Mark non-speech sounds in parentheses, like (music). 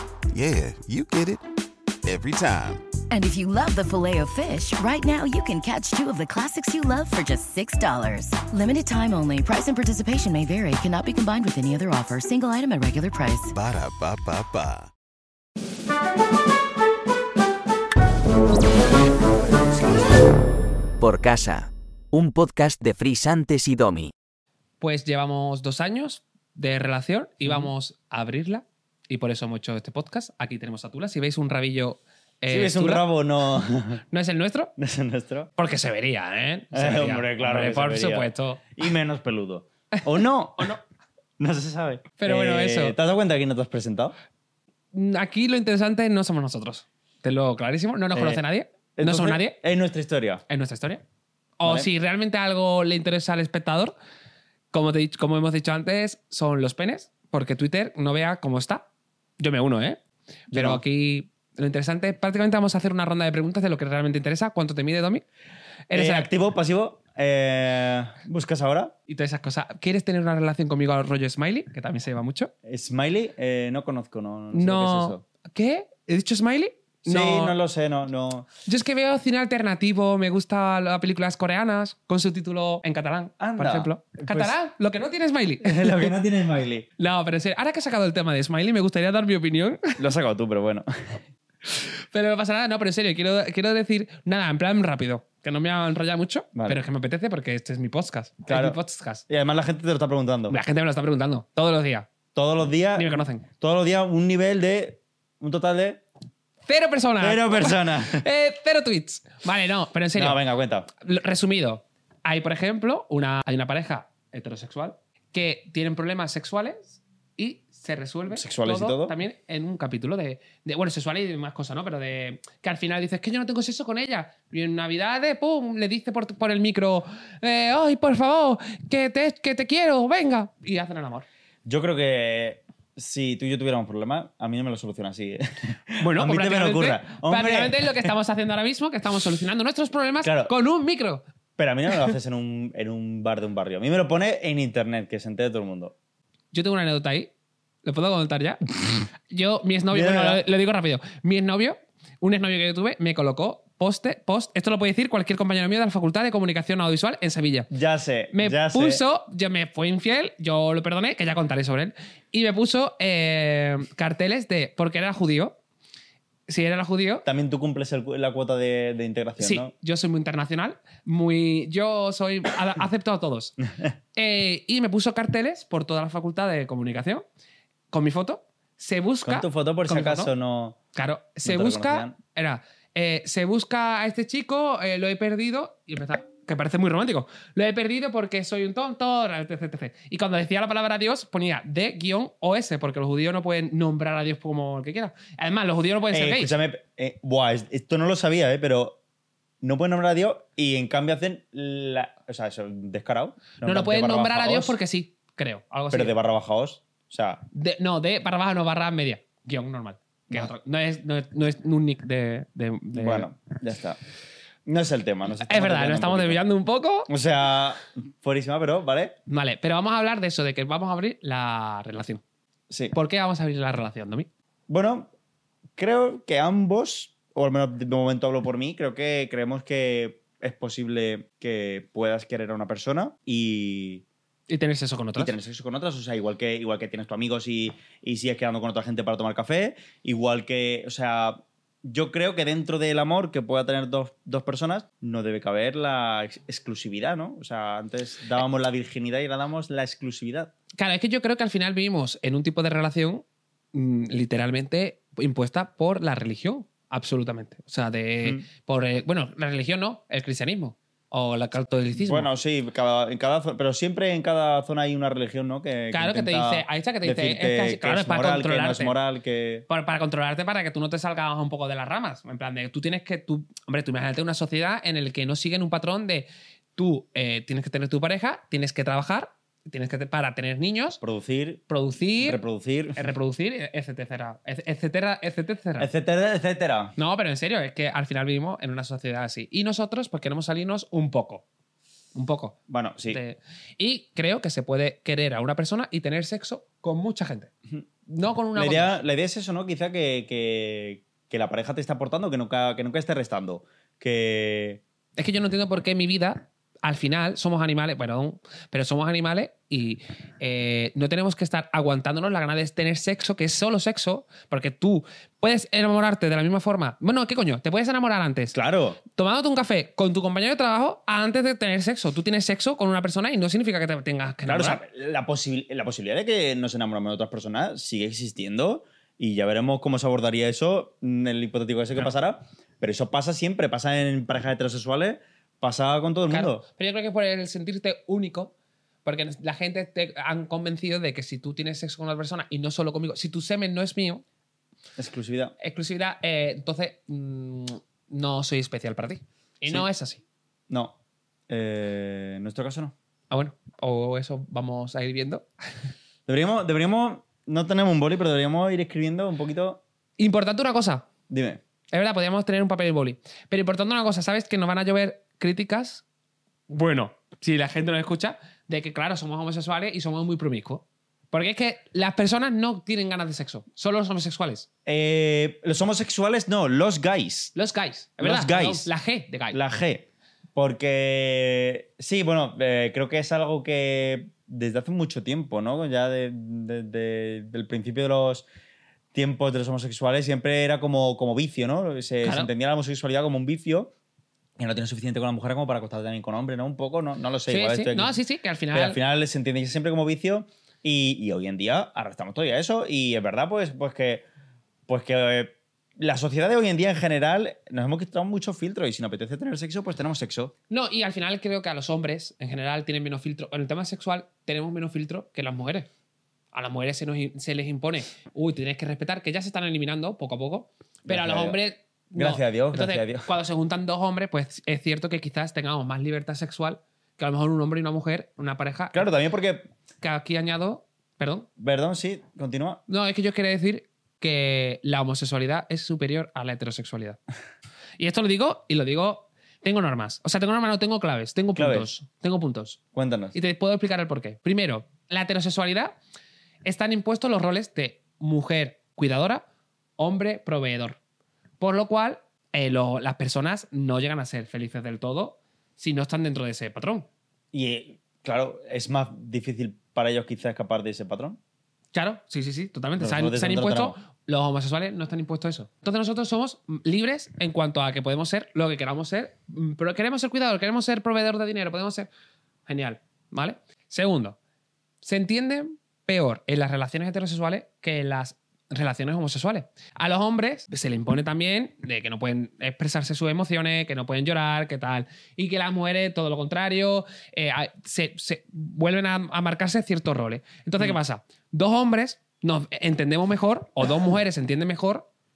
Yeah, you get it. Every time. And if you love the filet of fish, right now you can catch two of the classics you love for just $6. Limited time only. Price and participation may vary. Cannot be combined with any other offer. Single item at regular price. Ba-da-ba-ba-ba. Por Casa, un podcast de Fris antes y Domi. Pues llevamos dos años de relación y vamos a abrirla. Y por eso hemos hecho este podcast. Aquí tenemos a Tula. Si veis un rabillo. eh, si ves un Tula, rabo, no, (laughs) No es el nuestro, no es el nuestro. porque se vería, ¿eh? Se Eh, vería. hombre, claro que se por vería. supuesto. Y menos (laughs) peludo. O no. o no. No se sabe. Pero bueno, Eh, eso. ¿Te has dado cuenta que no te has presentado? Aquí lo interesante no somos nosotros. Te lo clarísimo. No nos Eh, conoce nadie. no Entonces, somos nadie Es nuestra historia. en nuestra historia. O Vale. si realmente algo le interesa al espectador, como, te he dicho- como hemos dicho antes, son los penes, porque Twitter no vea cómo está. Yo me uno, ¿eh? Pero no. aquí lo interesante, prácticamente vamos a hacer una ronda de preguntas de lo que realmente interesa. ¿Cuánto te mide, Domi? Eres Eh, el activo activo, pasivo. eh, ¿Buscas ahora? y todas esas cosas. ¿Quieres tener una relación conmigo al rollo Smiley? Que también se lleva mucho. Smiley, eh, no conozco, no, no sé No. lo ¿Qué? ¿He dicho Smiley? que es eso. Sí, no lo sé, no, (laughs) no. Yo es que veo cine alternativo, me gustan las películas coreanas con su título en catalán, por Anda, ejemplo. pues- Catalán, lo que no tiene (laughs) Smiley. lo que no tiene Smiley. No, pero en serio, ahora que he sacado el tema de Smiley, me gustaría dar mi opinión, (laughs) Lo has sacado tú, pero bueno. pero no pasa nada. No, pero en serio, quiero, quiero decir nada, en plan rápido, que no me ha enrollado mucho, Vale. pero es que me apetece porque este es mi podcast. Claro. Es mi podcast. Y además la gente te lo está preguntando. La gente me lo está preguntando todos los días, Todos los días, ni me conocen. todos los días un nivel de un total de Cero personas. cero (laughs) personas. Eh, cero tweets. Vale, no, pero en Ah. serio. No, venga, cuenta. Lo- Resumido, hay, por ejemplo, una, hay una pareja heterosexual que tienen problemas sexuales y se resuelve ¿Sexuales y todo? también en un capítulo de, de- bueno sexuales y demás cosas no pero de que al final dices que yo no tengo sexo con ella y en navidades pum le dice por, por el micro eh, ay por favor que te, que te quiero venga y hacen el amor Yo creo que si tú y yo tuviéramos problemas, a mí no me lo soluciona así. ¿eh? (laughs) bueno a mí te me prácticamente- lo ocurra. prácticamente es Hombre, lo que estamos haciendo ahora mismo que estamos solucionando nuestros problemas Claro. con un micro pero a mí no me lo haces en un, en un bar de un barrio. A mí me lo pone en internet, que se entere todo el mundo. Yo tengo una anécdota ahí. ¿Lo puedo contar (laughs) ya? yo, mi exnovio, Mira, bueno, mira. lo, lo digo rápido. Mi exnovio, un exnovio que yo tuve, me colocó poste, post. Esto lo puede decir cualquier compañero mío de la Facultad de Comunicación Audiovisual en Sevilla. Ya sé, Me ya sé. puso, yo me fue infiel, yo lo perdoné, que ya contaré sobre él. Y me puso eh, carteles de porque era judío. Si era judío, También tú cumples el cu- la cuota de, de integración, Sí, ¿no? yo soy muy internacional, muy, yo soy a- acepto a (laughs) todos. Eh, y me puso carteles por toda la facultad de comunicación con mi foto. Se busca. Con tu foto, por con si mi foto. acaso, no... Claro, se te lo busca. conocían. Era. eh, se busca a este chico, eh, lo he perdido. Y empezaba. Que parece muy romántico. Lo he perdido porque soy un tonto, etc, etc. Y cuando decía la palabra Dios, ponía D-OS, porque los judíos no pueden nombrar a Dios como el que quiera. Además, los judíos no pueden Eh, ser gays. escúchame, eh, buah, es- esto no lo sabía, ¿eh? Pero no pueden nombrar a Dios y en cambio hacen la... O sea, eso, descarado. No lo de pueden barra nombrar a baja Dios os, porque sí, creo. Algo así. Pero de barra baja os. O sea, De- no, de barra baja, no, barra media. Guión normal. Que es otro- no, es, no, es, no es un nick de. de- de- bueno, ya está. No es el tema. Es nos estamos verdad, desviando nos un estamos poquito. desviando un poco. O sea, fuerísima, pero, ¿vale? Vale, pero vamos a hablar de eso, de que vamos a abrir la relación. Sí. ¿Por qué vamos a abrir la relación, Domi? Bueno, creo que ambos, o al menos de momento hablo por mí, creo que creemos que es posible que puedas querer a una persona y, Y tener sexo con y otras. tener sexo con otras. O sea, igual que, igual que tienes tu amigos y, y sigues quedando con otra gente para tomar café, igual que, o sea, yo creo que dentro del amor que pueda tener dos, dos personas no debe caber la ex- exclusividad, ¿no? O sea, antes dábamos la virginidad y ahora damos la exclusividad. Claro, es que yo creo que al final vivimos en un tipo de relación mm, literalmente impuesta por la religión, absolutamente. O sea, de. Mm. por eh, Bueno, la religión no, el cristianismo o el catolicismo. Bueno, sí, cada, en cada zo- pero siempre en cada zona hay una religión, ¿no? Que, Claro, que te intenta dice- ahí está que te dice, decirte es casi- que claro, es es para moral, que no es controlarte. moral, que... Por- para controlarte, para que tú no te salgas un poco de las ramas. En plan, de tú tienes que. Tú, hombre, tú imagínate una sociedad en la que no siguen un patrón de tú eh, tienes que tener tu pareja, tienes que trabajar tienes que, te- para tener niños, Producir, producir, reproducir, eh, reproducir, etcétera, et- etcétera, etcétera. etcétera, etcétera. No, pero en serio, es que al final vivimos en una sociedad así. Y nosotros, pues queremos salirnos un poco. Un poco. Bueno, sí. de- y creo que se puede querer a una persona y tener sexo con mucha gente. No con una La persona. idea, la idea es eso, ¿no? Quizá que, que- que la pareja te está aportando, que nunca, que nunca esté restando. Que. Es que yo no entiendo por qué en mi vida, al final, somos animales, perdón, pero somos animales y eh, no tenemos que estar aguantándonos la gana de tener sexo, que es solo sexo, porque tú puedes enamorarte de la misma forma. Bueno, ¿qué coño? Te puedes enamorar antes. Claro. Tomándote un café con tu compañero de trabajo antes de tener sexo. Tú tienes sexo con una persona y no significa que te tengas que Claro, o enamorar. sea, la, posibil- la posibilidad de que nos enamoremos de otras personas sigue existiendo y ya veremos cómo se abordaría eso en el hipotético ese que pasara. Pero eso pasa siempre, pasa en parejas heterosexuales, pasa con todo el Claro, mundo. Pero yo creo que es por el sentirte único, porque la gente te han convencido de que si tú tienes sexo con una persona y no solo conmigo, si tu semen no es mío, Exclusividad. exclusividad, eh, entonces mm, no soy especial para ti. Y Sí. no es así. No. Eh, en nuestro caso no. Ah, bueno, o eso vamos a ir viendo. Deberíamos, deberíamos, no tenemos un boli, pero deberíamos ir escribiendo un poquito. Importante una cosa, Dime. es verdad, podríamos tener un papel y boli, pero importante una cosa, ¿sabes que nos van a llover críticas? Bueno, si la gente nos escucha, de que claro, somos homosexuales y somos muy promiscuos. Porque es que las personas no tienen ganas de sexo, solo los homosexuales. Eh, los homosexuales, no, los gays. Los guys. es Los verdad, perdón, guys. La G de guy. La G. Porque sí, bueno, eh, creo que es algo que desde hace mucho tiempo, ¿no? Ya de- de- de- del principio de los tiempos de los homosexuales siempre era como, como vicio, ¿no? Se, se Claro. entendía la homosexualidad como un vicio que no tiene suficiente con la mujer como para acostar también con hombre, ¿no? Un poco, no, no lo sé. sí, igual sí. estoy aquí- No, sí, sí, que al final. Pero al final se entiende siempre como vicio y, y hoy en día arrastramos todavía eso y es verdad pues, pues que, pues que eh, la sociedad de hoy en día en general nos hemos quitado mucho filtro y si nos apetece tener sexo pues tenemos sexo. No, y al final creo que a los hombres en general tienen menos filtro. En el tema sexual tenemos menos filtro que las mujeres. A las mujeres se, nos- se les impone, uy, tienes que respetar, que ya se están eliminando poco a poco, pero Gracias a a los Dios. hombres. no. Gracias a Dios, Entonces, gracias a Dios. Cuando se juntan dos hombres, pues es cierto que quizás tengamos más libertad sexual que a lo mejor un hombre y una mujer, una pareja. Claro, también porque, Que aquí añado. Perdón. perdón, sí, continúa. No, es que yo quería decir que la homosexualidad es superior a la heterosexualidad. Y esto lo digo y lo digo. Tengo normas. O sea, tengo normas, no tengo claves, tengo Claves. puntos. Tengo puntos. Cuéntanos. Y te puedo explicar el porqué. Primero, la heterosexualidad están impuestos los roles de mujer cuidadora, hombre proveedor. Por lo cual, eh, lo- las personas no llegan a ser felices del todo si no están dentro de ese patrón. Y eh, claro, es más difícil para ellos quizá escapar de ese patrón. Claro, sí, sí, sí, totalmente. Pero Se han, nosotros se han no impuesto, tratamos. los homosexuales no están impuestos a eso. Entonces nosotros somos libres en cuanto a que podemos ser lo que queramos ser, mm, pero queremos ser cuidador, queremos ser proveedor de dinero, podemos ser... Genial, ¿vale? Segundo, se entienden peor en las relaciones heterosexuales que en las relaciones homosexuales. A los hombres se les impone también de que no pueden expresarse sus emociones, que no pueden llorar, que tal, y que las mujeres todo lo contrario, eh, a- se, se vuelven a, a marcarse ciertos roles. Entonces, ¿qué pasa? Dos hombres nos entendemos mejor, o dos mujeres se entienden mejor